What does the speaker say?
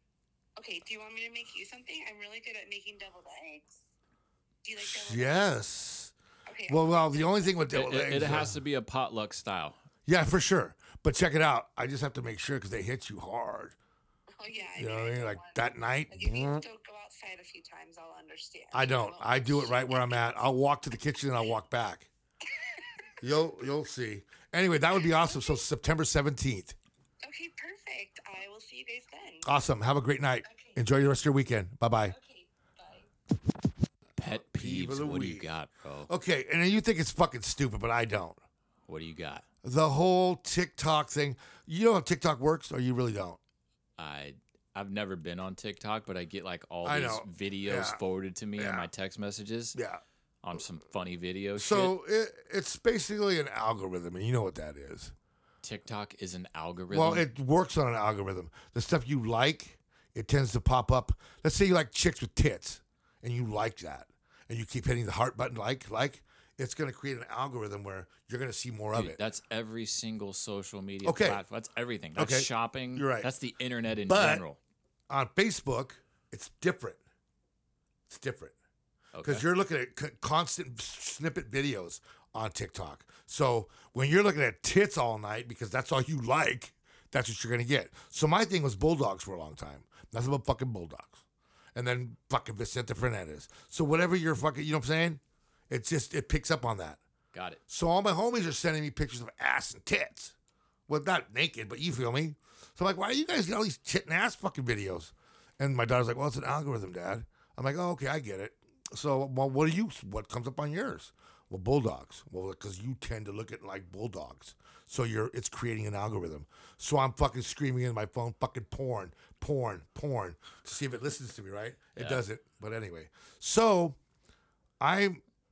Okay, do you want me to make you something? I'm really good at making deviled eggs. Do you like deviled Yes. eggs? Okay. Well, well, the only thing with It, deviled it- it eggs, has uh, to be a potluck style. yeah, for sure. But check it out. I just have to make sure because they hit you hard. oh yeah. I You know know what I mean? don't Like want- that night. Like if you don't go outside a few times, I'll understand. I don't. won't I do it push. right where I'm at. I'll walk to the kitchen and I'll walk back. You'll you'll see. Anyway, that would be awesome. So September 17th. Okay, perfect. I will see you guys then. Awesome. Have a great night. Okay. Enjoy the rest of your weekend. Bye bye. Okay, bye. Pet peeve of peeves. the What do you week. Oh. got, bro? Okay, and you think it's fucking stupid, but I don't. What do you got? The whole TikTok thing. You know how TikTok works, or you really don't. I I've never been on TikTok, but I get like all I these know. videos Yeah. forwarded to me in Yeah. my text messages Yeah. on some funny video Oh, shit. So it, it's basically an algorithm, and you know what that is. TikTok is an algorithm. Well, it works on an algorithm. The stuff you like, it tends to pop up. Let's say you like chicks with tits, and you like that, and you keep hitting the heart button, like, like. It's going to create an algorithm where you're going to see more Dude, of it. That's every single social media Okay. platform. That's everything. That's Okay. shopping. You're right. That's the internet in But- general. on Facebook, it's different. It's different because Okay. you're looking at c- constant snippet videos on TikTok. So when you're looking at tits all night because that's all you like, that's what you're gonna get. So my thing was bulldogs for a long time. Nothing but fucking bulldogs, and then fucking Vicente Fernandez. So whatever you're fucking, you know what I'm saying? It's just it picks up on that. Got it. So all my homies are sending me pictures of ass and tits. Well, not naked, but you feel me. So I'm like, why do you guys get all these tit and ass fucking videos? And my daughter's like, well, it's an algorithm, Dad. I'm like, oh, okay, I get it. So, well, what do you? What comes up on yours? Well, bulldogs. Well, because you tend to look at like bulldogs, so you're it's creating an algorithm. So I'm fucking screaming in my phone, fucking porn, porn, porn, to see if it listens to me. Right? It doesn't. But anyway, so I'm.